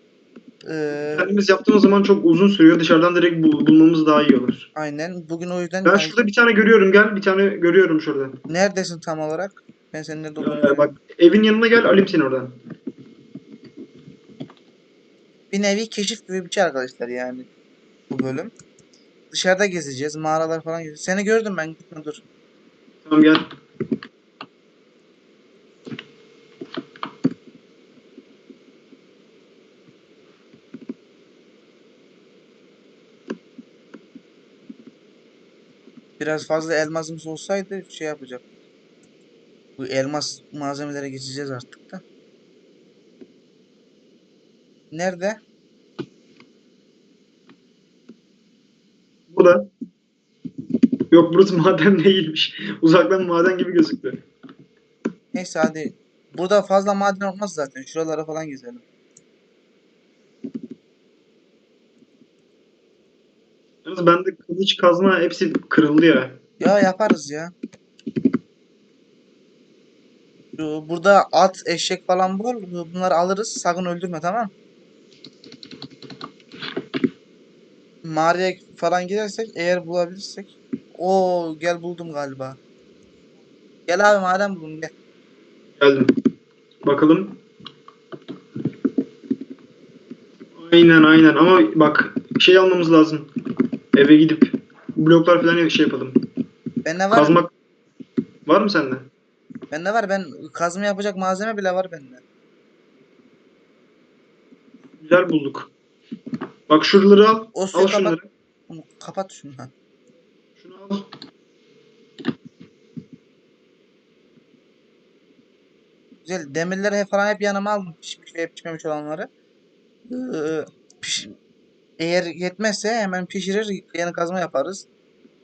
E, Kendimiz yaptığımız zaman çok uzun sürüyor. Dışarıdan direkt bul- bulmamız daha iyi olur. aynen. Bugün o yüzden Ben şurada bir tane görüyorum. Gel bir tane görüyorum şurada. neredesin tam olarak? Ben senin nerede olduğunu Ee, bak evin yanına gel alayım seni oradan. Bir nevi keşif gibi bir şey arkadaşlar yani bu bölüm. Dışarıda gezeceğiz, mağaralar falan gezeceğiz. Seni gördüm ben. Gitme dur. Tamam gel. Biraz fazla elmasımız olsaydı şey yapacak. Bu elmas malzemelere geçeceğiz artık da. Nerede? Burada. Yok burası maden değilmiş. Uzaktan maden gibi gözüktü. Neyse hadi. Burada fazla maden olmaz zaten. Şuralara falan gezelim. Yalnız bende kılıç kazma hepsi kırıldı ya. Ya yaparız ya. Şu, burada at, eşek falan bol. Bunları alırız. Sakın öldürme tamam. Mağaraya falan gidersek eğer bulabilirsek. Oo gel buldum galiba. Gel abi maden buldum gel. Geldim. Bakalım. Aynen aynen ama bak şey almamız lazım. Eve gidip bloklar falan şey yapalım. Bende var. Kazmak var mı sende? Bende var. Ben kazma yapacak malzeme bile var bende. Güzel bulduk. Bak şuraları al. O Al kapat. şunları. Onu Kapat şunu. Güzel. Demirleri falan hep yanıma aldım. Pişmiş ve pişmemiş olanları. Ee, piş- Eğer yetmezse hemen pişirir. Yeni kazma yaparız.